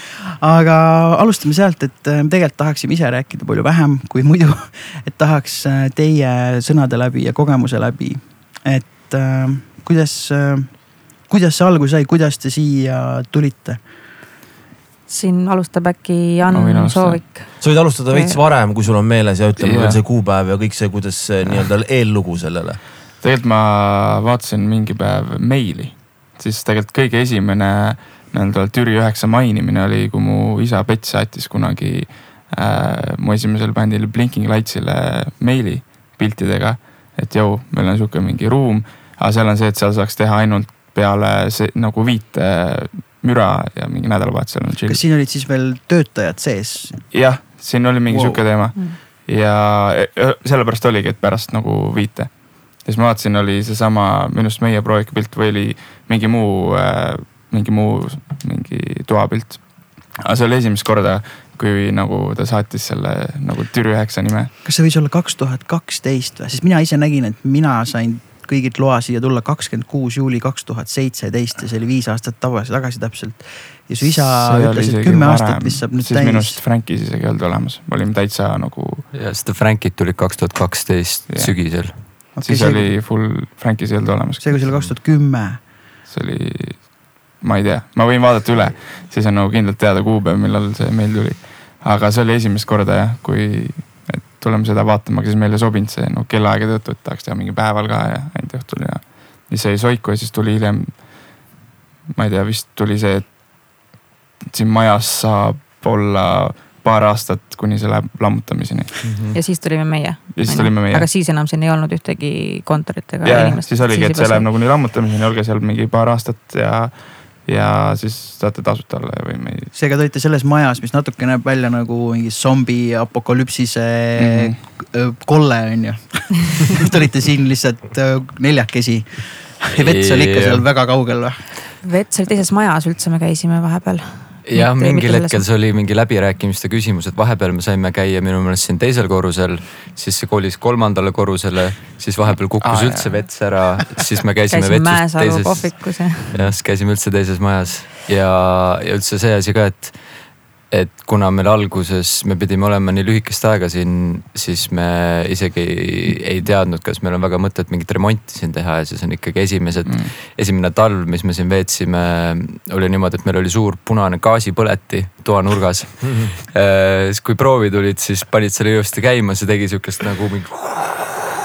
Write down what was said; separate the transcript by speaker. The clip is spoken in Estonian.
Speaker 1: aga alustame sealt, et äh, tegelikult tahaksime ise rääkida palju vähem kui muidu. et tahaks äh, teie sõnade läbi ja kogemuse läbi, et äh, kuidas, kuidas see alguse sai, kuidas te siia tulite
Speaker 2: siin alustab äkki Jan no, Soovik.
Speaker 3: sa võid alustada veits varem, kui sul on meeles ja ütle mulle see kuupäev ja kõik see, kuidas see nii-öelda eellugu sellele.
Speaker 4: tegelikult ma vaatasin mingi päev meili, siis tegelikult kõige esimene nii-öelda Türi üheksa mainimine oli, kui mu isa Pets saatis kunagi äh, mu esimesele bändile Blinking Lightsile meili piltidega. et jõu, meil on sihuke mingi ruum, aga seal on see, et seal saaks teha ainult peale see nagu viite müra ja mingi nädalavahetusel on chill.
Speaker 1: kas siin olid siis veel töötajad sees?
Speaker 4: jah, siin oli mingi wow. sihuke teema mm. ja sellepärast oligi, et pärast nagu viite. ja siis ma vaatasin, oli seesama minu arust meie projekt või oli mingi muu äh,, mingi muu, mingi toapilt. aga see oli esimest korda, kui nagu ta saatis selle nagu Türi üheksa nime.
Speaker 1: kas see võis olla kaks tuhat kaksteist või, sest mina ise nägin, et mina sain kõigilt loa siia tulla kakskümmend kuus juuli kaks tuhat seitseteist ja see oli viis aastat tagasi, tagasi täpselt. ja su isa see ütles, et kümme aastat vist saab nüüd
Speaker 4: siis täis. minu arust Frankis isegi ei olnud olemas, me olime täitsa nagu.
Speaker 5: ja seda Frankid tulid kaks tuhat kaksteist sügisel
Speaker 4: okay,. siis see... oli full, Frankis ei olnud olemas.
Speaker 1: see, kui see oli kaks tuhat kümme.
Speaker 4: see oli, ma ei tea, ma võin vaadata üle, siis on nagu kindlalt teada kuupäev, millal see meil tuli. aga see oli esimest korda jah, kui tuleme seda vaatama, aga siis meile ei sobinud see no kellaaegade tõttu, et tahaks teha mingi päeval ka ja ainult õhtul ja. siis jäi soiku ja siis tuli hiljem. ma ei tea, vist tuli see, et siin majas saab olla paar aastat, kuni see läheb lammutamiseni mm.
Speaker 2: -hmm. ja siis tulime meie.
Speaker 4: ja siis tulime meie.
Speaker 2: aga siis enam siin ei olnud ühtegi kontorit ega
Speaker 4: inimest. siis oligi, et see läheb nagunii lammutamiseni, olge seal mingi paar aastat ja ja siis saate tasuta alla või me ei.
Speaker 1: seega te olite selles majas, mis natuke näeb välja nagu mingi zombi apokalüpsise mm -hmm. kolle on ju Te olite siin lihtsalt äh, neljakesi. vets oli ikka seal väga kaugel või?
Speaker 2: vets oli teises majas üldse, me käisime vahepeal
Speaker 5: jah, mingil hetkel see oli mingi läbirääkimiste küsimus, et vahepeal me saime käia minu meelest siin teisel korrusel, siis see kolis kolmandale korrusele, siis vahepeal kukkus ah, üldse vets ära, siis me käisime.
Speaker 2: kohvikus
Speaker 5: jah. jah, siis käisime üldse teises majas ja, ja üldse see asi ka, et et kuna meil alguses me pidime olema nii lühikest aega siin, siis me isegi ei, ei teadnud, kas meil on väga mõtet mingit remonti siin teha ja siis on ikkagi esimesed mm., esimene talv, mis me siin veetsime, oli niimoodi, et meil oli suur punane gaasipõleti toanurgas mm. -hmm. siis kui proovi tulid, siis panid selle ilusti käima, see tegi sihukest nagu mingi